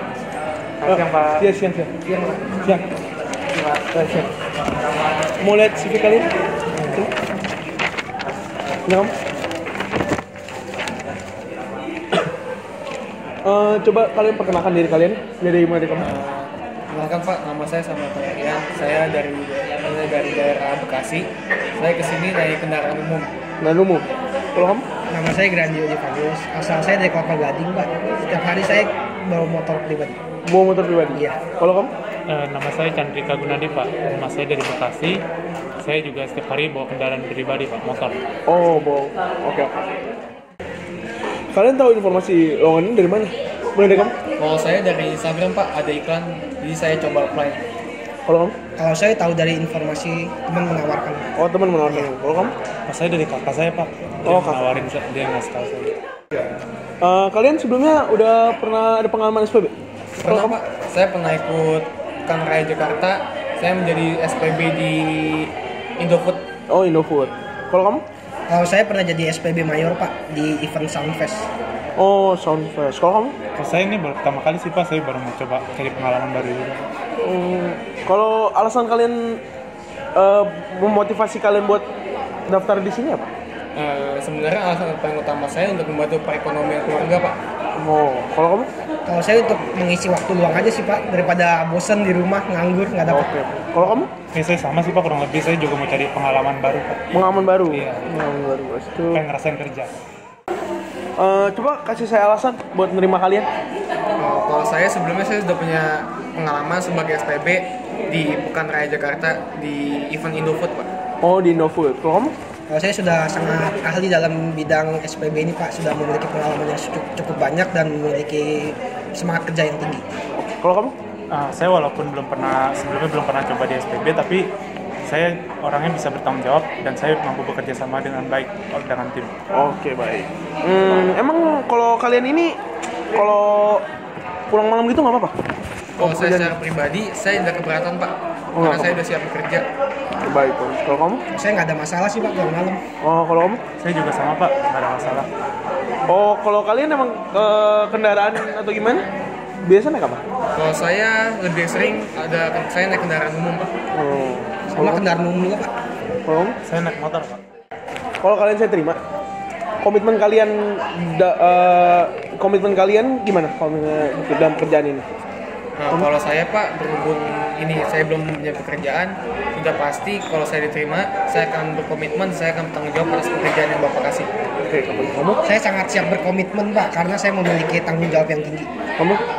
Siang, Pak. Iya, siang, siang. Siang, Pak. Siang. Siang. Mau lihat CV kalian? Ini kamu. Eh, coba kalian perkenalkan diri kalian dari mana kamu? Kenalkan Pak, nama saya sama Rian. Saya dari saya dari daerah Bekasi. Saya ke sini naik kendaraan umum. Dan umum. Kalau kamu? Nama saya Grandio Divanius. Asal saya dari Kelapa Gading, Pak. Setiap hari saya bawa motor pribadi. Bawa motor pribadi? Iya. Kalau kamu? Eh, nama saya Chandrika Gunadi Pak, nama saya dari Bekasi. Saya juga setiap hari bawa kendaraan pribadi Pak, motor. Oh, bawa. Oke, oke. Kalian tahu informasi lowongan ini dari mana? Mulai dari kamu? Kalau saya dari Instagram Pak, ada iklan, jadi saya coba apply. Kalau kamu? Kalau saya tahu dari informasi teman menawarkan. Oh, teman menawarkan. Kalau kamu? Pas saya dari kakak saya Pak, dia Oh, kakak. nawarin dia ngasih tahu saya. Eh, kalian sebelumnya udah pernah ada pengalaman SPB? Pernah Pak, saya pernah ikut Kang Raya Jakarta. Saya menjadi SPB di Indofood. Oh, Indofood. Kalau kamu? Kalau saya pernah jadi SPB mayor, Pak, di event Soundfest. Oh, Soundfest. Kalau kamu? Kalau saya ini baru pertama kali sih Pak, saya baru mau coba cari pengalaman baru juga. Hmm, kalau alasan kalian eh, memotivasi kalian buat daftar di sini apa? Eh, sebenarnya alasan paling utama saya untuk membantu perekonomian keluarga Pak. Oh, kalau kamu? Kalau saya untuk mengisi waktu luang aja sih, Pak, daripada bosan di rumah nganggur nggak dapat. Oke. Kalau kamu? Ya saya sama sih Pak, kurang lebih saya juga mau cari pengalaman baru Pak. Pengalaman baru. Iya. Pengalaman baru. Itu. Pengen ngerasain kerja. Eh, coba kasih saya alasan buat nerima kalian. Oh, kalau saya sebelumnya saya sudah punya pengalaman sebagai SPB di Pekan Raya Jakarta di event Indofood Pak. Oh, di Indofood. Kalau kamu? Kalau saya sudah sangat ahli dalam bidang SPB ini, Pak, sudah memiliki pengalaman yang cukup, cukup banyak dan memiliki semangat kerja yang tinggi. Kalau kamu? Ah, saya walaupun belum pernah sebelumnya belum pernah coba di SPB tapi saya orangnya bisa bertanggung jawab dan saya mampu bekerja sama dengan baik dengan tim. Oke, baik. Hmm, emang kalau kalian ini kalau pulang malam gitu nggak apa-apa? Kalau saya secara pribadi, saya tidak keberatan Pak. Oh, karena saya sudah siap bekerja. Baik, Bang. kalau kamu? Saya nggak ada masalah sih, Pak, kalau malam. Oh, kalau kamu? Saya juga sama Pak, nggak ada masalah. Oh, kalau kalian emang eh, kendaraan atau gimana? Biasa naik apa? Kalau saya lebih sering ada saya naik kendaraan umum Pak. Oh, Sama kendaraan umum juga, Pak. kalau? Saya naik motor Pak. Kalau kalian saya terima. Komitmen kalian da- eh, komitmen kalian gimana kalau misalnya dalam pekerjaan ini? Nah, kalau saya Pak berhubung ini saya belum punya pekerjaan, sudah pasti kalau saya diterima, saya akan berkomitmen, saya akan bertanggung jawab atas pekerjaan yang Bapak kasih. Oke, kamu? Kamu? Saya sangat siap berkomitmen, Pak, karena saya memiliki tanggung jawab yang tinggi. Kamu?